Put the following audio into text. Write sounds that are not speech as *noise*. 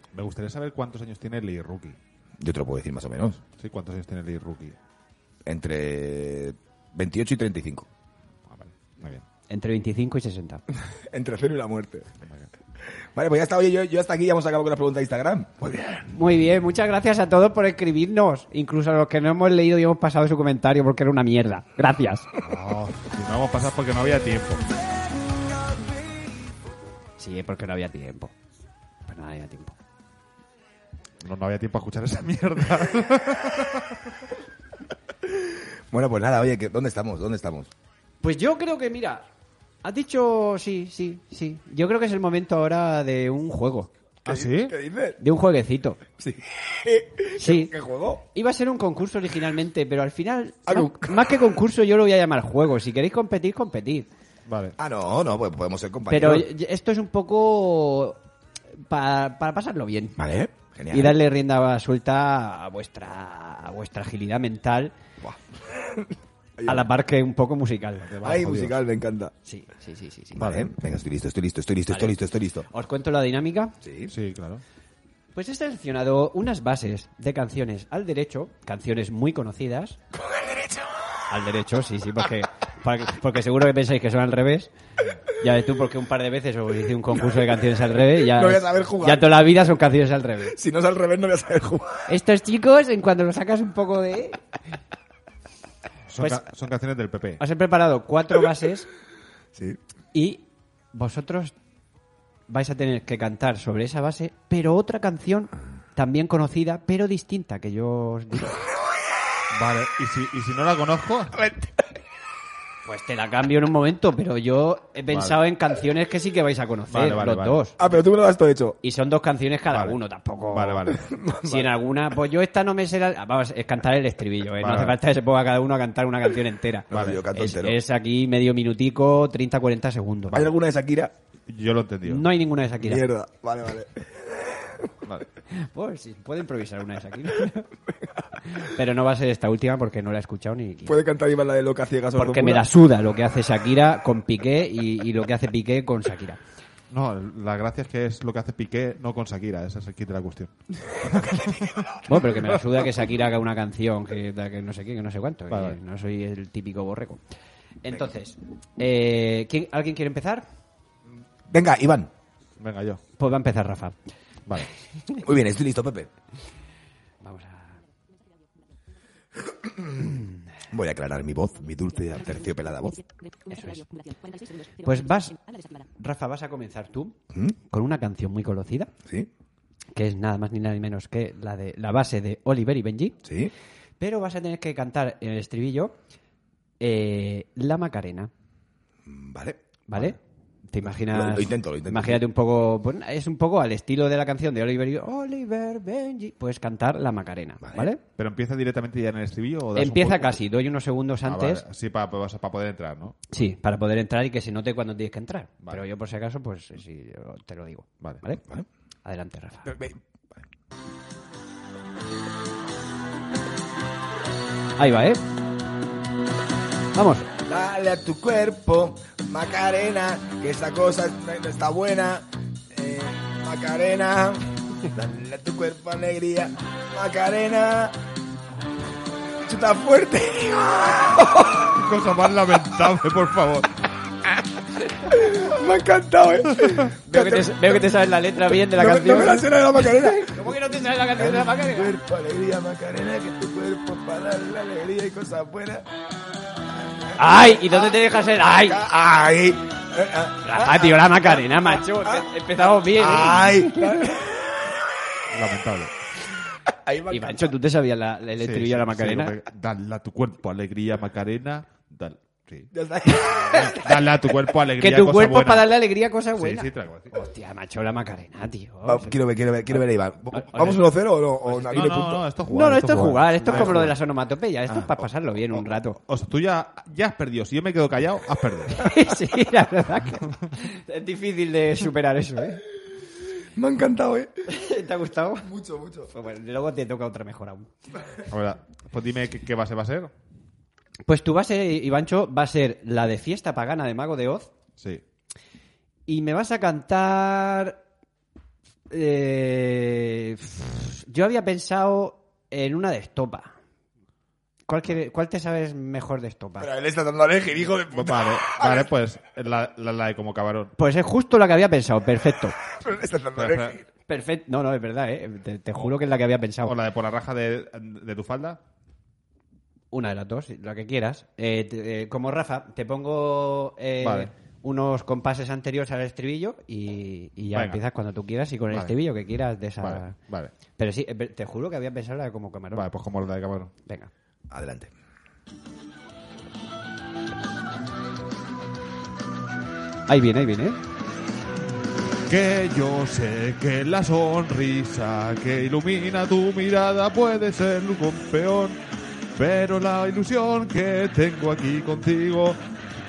Me gustaría saber cuántos años tiene Lee Rookie. Yo te lo puedo decir más o menos. Sí, cuántos años tiene Lee Rookie. Entre 28 y 35. Ah, vale. Muy bien. Entre 25 y 60. Entre cero y la muerte. Vale, pues ya está. Oye, yo, yo hasta aquí ya hemos acabado con las preguntas de Instagram. Muy bien. Muy bien, muchas gracias a todos por escribirnos. Incluso a los que no hemos leído y hemos pasado su comentario porque era una mierda. Gracias. No, si no vamos a pasar porque no había tiempo. Sí, porque no había tiempo. Pero Pues no había tiempo. No, no había tiempo a escuchar esa mierda. Bueno, pues nada, oye, que- ¿dónde estamos? ¿Dónde estamos? Pues yo creo que, mira, has dicho sí, sí, sí. Yo creo que es el momento ahora de un juego. ¿Ah, sí? dices? De un jueguecito. Sí. *laughs* Sí. juego? Iba a ser un concurso originalmente, pero al *laughs* final, Ah, más, no. más que concurso, yo lo voy a llamar juego. Si queréis competir, competid. Vale. Ah, no, no, pues podemos ser compañeros. Pero y- esto es un poco pa- para pasarlo bien. Vale, genial. eh, y darle rienda suelta a vuestra a vuestra agilidad mental a la par que un poco musical. Ay, musical, me encanta. Sí, sí, sí, sí, sí. Vale, venga, estoy listo, estoy listo, estoy listo, estoy listo, estoy listo. Os cuento la dinámica. Sí. Sí, claro. Pues he seleccionado unas bases de canciones al derecho, canciones muy *laughs* conocidas. al derecho? Al derecho, sí, sí, porque, porque, porque seguro que pensáis que son al revés. Ya ves tú, porque un par de veces os hice un concurso de canciones al revés. Ya, No voy a saber jugar. Ya toda la vida son canciones al revés. Si no es al revés, no voy a saber jugar. Estos chicos, en cuanto los sacas un poco de... Son, Pues- ca- son canciones del PP. Os he preparado cuatro *laughs* bases Sí. y vosotros vais a tener que cantar sobre esa base, pero otra canción también conocida, pero distinta, que yo os digo. Vale. ¿Y si, y si no la conozco? Pues te la cambio en un momento, pero yo he pensado en canciones que sí que vais a conocer, Vale, vale, los vale. dos. Ah, pero tú me lo das todo hecho. Y son dos canciones cada Vale. uno, tampoco. Vale, *laughs* vale. Si en alguna. Pues yo esta no me será. Vamos, es cantar el estribillo, ¿eh? No Vale. hace falta que se ponga cada uno a cantar una canción entera. No, yo canto es, entero. es aquí medio minutico, 30, 40 segundos. ¿Hay alguna de Shakira? Yo lo he entendido. No hay ninguna de Shakira. Mierda. Vale, vale. Vale. *laughs* Pues sí, puedo improvisar una de Shakira. *laughs* Pero no va a ser esta última porque no la he escuchado ni. ¿Puede cantar Iván la de loca ciega sordo Porque me muda? la suda lo que hace Shakira con Piqué y, y lo que hace Piqué con Shakira. No, la gracia es que es lo que hace Piqué, no con Shakira. Ese es el kit de la cuestión. Bueno, pero que me la suda que Shakira haga una canción que, que no sé qué, que no sé cuánto. Vale, que vale. No soy el típico borrego. Entonces, eh, ¿quién- ¿alguien quiere empezar? Venga, Iván. Venga, yo. Pues va a empezar Rafa. Vale. Muy bien, estoy listo, Pepe. Vamos a... Voy a aclarar mi voz, mi dulce terciopelada voz. Eso es. Pues vas, Rafa, vas a comenzar tú con una canción muy conocida, ¿Sí? que es nada más ni nada menos que la de la base de Oliver y Benji, ¿Sí? pero vas a tener que cantar en el estribillo eh, La Macarena. Vale. ¿Vale? ¿Te imaginas? Lo- lo intento, lo intento. Imagínate un poco. bueno, es un poco al estilo de la canción de Oliver y Oliver Benji. Puedes cantar la Macarena, ¿vale? ¿Pero empieza directamente ya en el estribillo o das un Empieza poco- casi, doy unos segundos Ah, antes. vale. Sí, para poder entrar, ¿no? Sí, para poder entrar y que se note cuando tienes que entrar. Vale. Pero yo, por si acaso, pues sí, yo te lo digo. Vale. ¿Vale? Vale. Adelante, Rafa. Ahí va, ¿eh? Vamos. Dale a tu cuerpo, Macarena, que esta cosa no está buena. Eh, Macarena, dale a tu cuerpo alegría, Macarena. Chuta fuerte. *laughs* Cosa más lamentable, por favor. Me ha encantado, eh. Veo que, te, veo que te sabes la letra bien de la No me- canción. No me la sé la de la Macarena. ¿Cómo que no te sabes la canción de la Dale a tu Macarena? cuerpo alegría, Macarena, que tu cuerpo es para darle alegría y cosas buenas. ¡Ay! ¿Y dónde te dejas el...? ¡Ay! Ah, Ay, eh, ah, Rafa, tío, la Macarena, macho. ah, Empe- Empezamos bien, ¿eh? *laughs* ay. Lamentable. Ahí me ha Y macho, ¿tú te sabías la, la- el Sí, estribillo de sí, la sí, Macarena? porque dale a tu cuerpo alegría, Macarena. Dale, sí. Ya está. Dale a tu cuerpo que alegría. tu cosa cuerpo es buena. para darle alegría a cosas Sí, buenas. sí, te lo acabo de decir. Hostia, macho, la Macarena, tío. Va, Oh, quiero ver, quiero ver, quiero ver a Iván. Vale. ¿Vamos 1-0 o no? O no, No, no, no, esto es Ah, oh. jugar. no, no, esto es jugar. Esto es Ah, como lo de las onomatopeyas. Esto es para pasarlo bien un rato. *laughs* O sea, tú ya, ya has perdido. Si yo me quedo callado, has perdido. sí, la verdad que es difícil de superar eso, ¿eh? Me ha encantado, eh. ¿Te ha gustado? Mucho, mucho. Pues bueno, luego te toca otra mejor aún. Ahora, pues dime qué, qué base va a ser. Pues tu base, Ivancho, va a ser la de Fiesta Pagana de Mago de Oz. Sí. Y me vas a cantar. eh, yo había pensado en una de estopa. ¿Cuál, quiere- cuál te sabes mejor de Pero estopa? él está dando alegre, hijo de Pues puta. vale, vale, pues la, la, la de como cabrón. Pues es justo la que había pensado, perfecto. Pero él está dando Espera, espera. alegre. Perfecto. No, no, es verdad, ¿eh? Te, te juro que es la que había pensado. O la de por la raja de, de tu falda. Una de las dos, la que quieras. Eh, te- eh, como Rafa, te pongo eh, Vale. unos compases anteriores al estribillo y, y ya Venga. empiezas cuando tú quieras y con el Vale. estribillo que quieras de esa. Vale, vale. Pero sí, eh, pe- te juro que había pensado la de como camarón. Vale, pues como la de cabrón. Venga. *laughs* Adelante. Ahí viene, ahí *laughs* viene. Que yo sé que la sonrisa que ilumina tu mirada puede ser un campeón, pero la ilusión que tengo aquí contigo